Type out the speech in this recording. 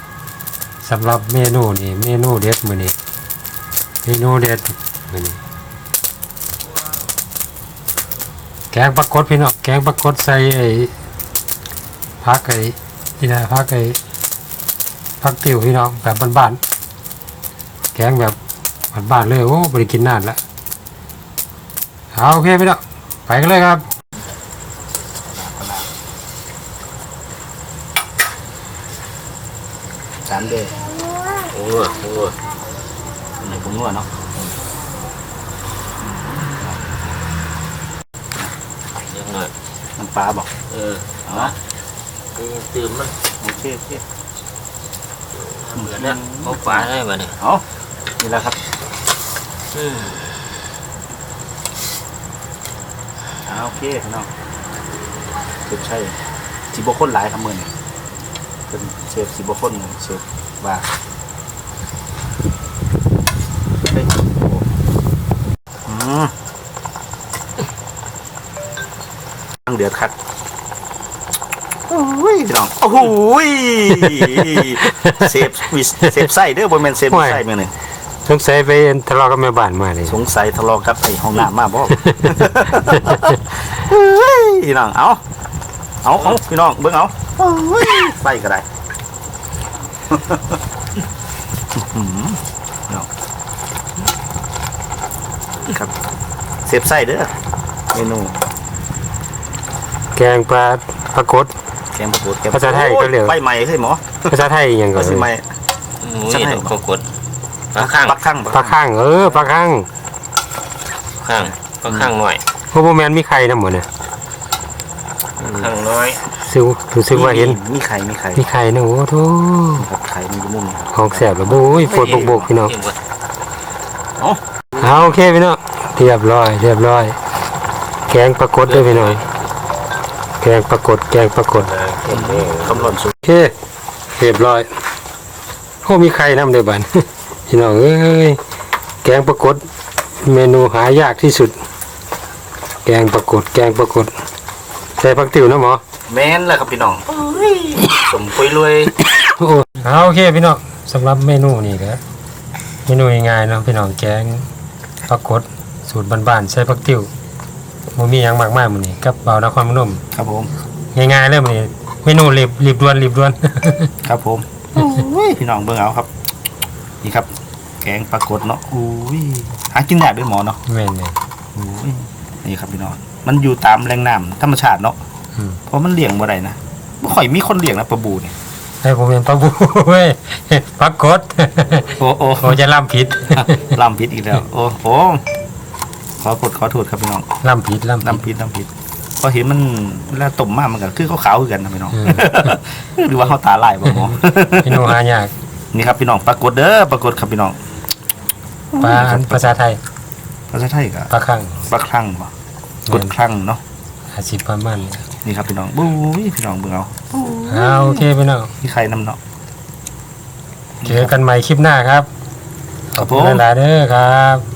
สำหรับเมนูนี่เมนูเด็ดมือนี้เมนูเด็ดมือนี้แกงปลากดพี่น้องแกงปลากดใส่ไอ้ผักไอ้นี่นะผักไอ้ผักติ๋วพี่น้องแบบบ้านๆแกงแบบบ้านๆเลยโอ้บริกินนานละเอาโอเคพี่น้องไปกันเลยครับ สามเดือนโอ้โหโอ้โหอันไหนผมนวดเนาะยังหน่อยน้ำปลาบอกเออเอาเอาตีตื่มมันโอเคโอเคเหมือนเนี่ยเขาปลาได้มาเนี่ยเอานี่แหละครับอืมเอาโอเคพี่น้องเชฟใช่สิบคนหลายครับมือนี่ เป็นเชฟสิบคนเชฟว่าเฮ้ยโอ้อืมตั้งเดือดคัดโอ้ยพี่น้องโอ้โหยเซฟวิสเซฟไส้เด้อบนแมนเซฟไส้เมื่อนี่สงสัยไปทะเลาะกับแม่บ้านมาเลยสงสัยทะเลาะกับไอ้ห้องน้ำมาบ่เฮ้ยพี่น้องเอาเอาเอาพี่น้องเบิ่งเอา เฮ้ยไส้ก็ได้อื้อหือพี่น้องครับเซฟไส้เด้อเมนูแกงปลาปลากดแกงปลากดแกงภาษาไทยก็เรียกใบใหม่ใช่หมอภาษาไทยอหย่างก็ก่อนสิใหม่หมูนี่ดอกเขากดปลาข้างปักข้างปลาข้างเออปลาข้างข้างปลาข้างหน่อยพวกโมแมนมีใครนะหมดเนี่ย ข้างน้อยซึรู้สึกว่าเห็นมีไข่มีไข่มีใครนะโอ้โหครับไข่มันอยู่มุมนี้ครับของแสบแบบโอ้ยฝนบกๆพี่น้องเยี่ยมเว้ยเอาโอเคพี่น้องเรียบร้อย เรียบร้อย แกงปลากดด้วยพี่น้องแกงปลากดแกงปลากดคำร้อนสุดโอเคเรียบร้อยโอ้มีใครนำด้วยบันพี่น้องเอ้ยแกงปลากดเมนูหายากที่สุด แกงปลากดแกงปลากด ใส่ผักติ๋วนะหมอ แม่นแหละครับพี่น้องสมปุยรวยโอ้เอาโอเคพี่น้องสำหรับเมนูนี่ก็เมนูง่ายๆเนาะพี่น้องแกงปลากดสูตรบ้านๆใส่ผักติ๋วบ่มีหยังมากมายมื้อนี้กับเบานครพนมครับผม ง่ายๆเลยมื้อนี้เมนูรีบรีบด่วนรีบด่วน ครับผมพี่น้องเบิ่งเอาครับ นี่ครับ แกงปลากดเนาะอุ้ยหากินยากด้วยหมอเนาะแม่นเลย อุ้ยนี่ครับพี่น้อง มันอยู่ตามแหล่งน้ำธรรมชาติเนาะอืม เพราะมันเลี้ยงบ่ได้นะบ่ค่อยมีคนเลี้ยงนะปลาบูเนี่ยให้ผมเป็นปลาบูเว้ยปลากดโอ้โอ้ผมจะล่ำผิดลำพิษอีกแล้ว โอ้โหขอโทษขอโทษครับพี่น้องล่ำผิดล่ำผิด ลำพิษลำพิษพอเห็นมันเวลาต้มมากมันก็คือขาวๆคือกันนะพี่น้อง อืม หรือว่าเขาตาลายบ่หมอเมนูหายากนี่ครับพี่น้องปรากฏเด้อปรากฏครับพี่น้องปลาอันภาษาไทยภาษาไทยก็ปลาข้างปลาคลั่งบ่ กดคลั่งเนาะอาชีพประมาณนี้นี่ครับพี่น้องบุ้ยพี่น้องเบิ่งเอาเอาโอเคพี่น้องมีใครนำเนาะเจอกันใหม่คลิปหน้าครับครับขผอบมคุณหลายๆเด้อครับ